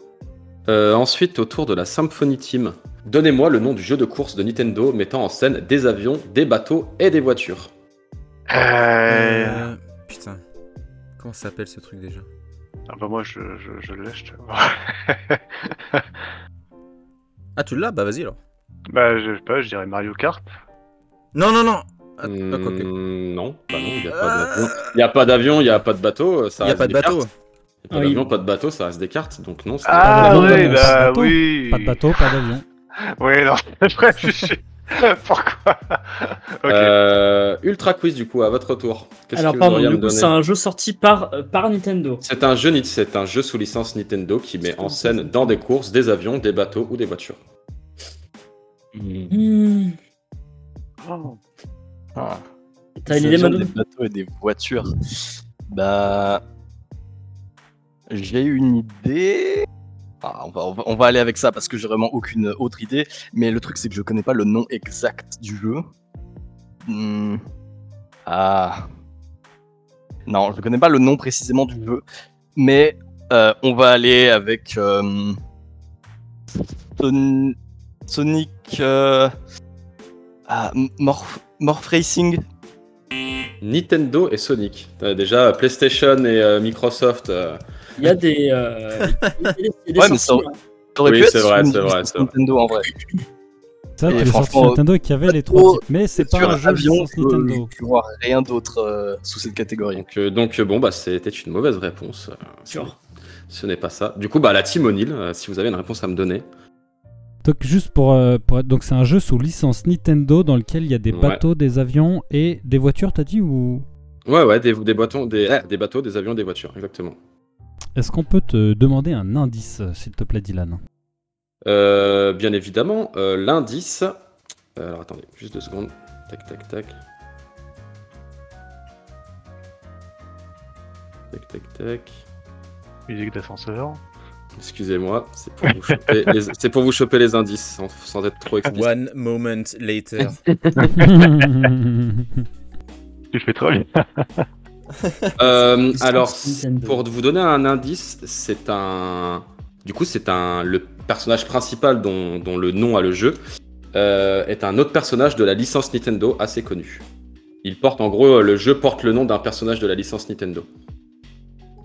Euh, ensuite, au tour de la Symphony Team. Donnez-moi le nom du jeu de course de Nintendo mettant en scène des avions, des bateaux et des voitures. Euh... Euh, Putain. Comment ça s'appelle ce truc déjà Ah bah moi je, je, je lâche. tu vois. Ah, tu l'as Bah, vas-y alors. bah je sais pas, je dirais Mario Kart. Non, non, non Ah, Hmm, ah, quoique. Non, bah non, il n'y a, Ah. pas d'avion. Il y a pas d'avion, il n'y a pas de bateau. euh, Il n'y a pas de bateau. Il n'y a pas Ah Oui. d'avion, pas de bateau, ça reste des cartes. Donc non, c'est Ah, Ah, bah, oui, non, bah bateau. oui. Pas de bateau, pas d'avion. Oui, non, je réfléchis. Pourquoi Ok. Euh, Ultra Quiz, du coup, à votre tour. Qu'est-ce Alors que vous pardon, auriez à du me coup donner c'est un jeu sorti par, euh, par Nintendo. C'est un, jeu, c'est un jeu sous licence Nintendo qui met en scène dans des courses des avions, des bateaux ou des voitures. 嗯 Hmm. Oh. Ah. T'as Il une idée s'agit Manon des bateaux et des voitures. Bah. J'ai une idée. Ah, on, va, on va- on va aller avec ça parce que j'ai vraiment aucune autre idée. Mais le truc, c'est que je connais pas le nom exact du jeu. Hmm. Ah. Non, je connais pas le nom précisément du jeu. Mais euh, on va aller avec. euh, Son- Sonic. euh, Ah, Morph, Morph Racing Nintendo et Sonic. T'as déjà PlayStation et euh, Microsoft. euh, Il y a des. euh, il y a des- il y a des Ouais, mais sorties, hein. ça- Ça aurait Oui, pu être c'est vrai, sur une c'est vrai, licence c'est vrai. Nintendo en vrai. C'est vrai Et qu'il est sorti sur franchement, Nintendo et qu'il y avait les trois euh, Metro, types. Mais c'est pas Sur un jeu avion, licence je- Nintendo. Je vois rien d'autre euh, sous cette catégorie. Donc, euh, donc, euh, bon, bah, c'était une mauvaise réponse. Euh, Ce n'est pas ça. Du coup, bah, la Team O'Neill, euh, si vous avez une réponse à me donner. Donc juste pour, euh, pour- donc c'est un jeu sous licence Nintendo dans lequel il y a des Ouais. bateaux, des avions et des voitures. T'as dit ou Ouais, ouais, des, des, boitons- des, eh, des bateaux, des avions, des voitures, exactement. est-ce qu'on peut te demander un indice, euh, s'il te plaît, Dylan Euh, bien évidemment, euh, l'indice. euh, alors attendez, juste deux secondes. Tac, tac, tac. Tac, tac, tac. Musique d'ascenseur. Excusez-moi, c'est pour, vous choper les- c'est pour vous choper les indices sans, sans être Ah, trop explicite. One moment later. Tu le fais très bien. Euh, C'est alors, Nintendo. pour vous donner un indice, c'est un. Du coup, c'est un. Le personnage principal dont, dont le nom a le jeu euh, est un autre personnage de la licence Nintendo assez connu. Il porte, en gros, le jeu porte le nom d'un personnage de la licence Nintendo.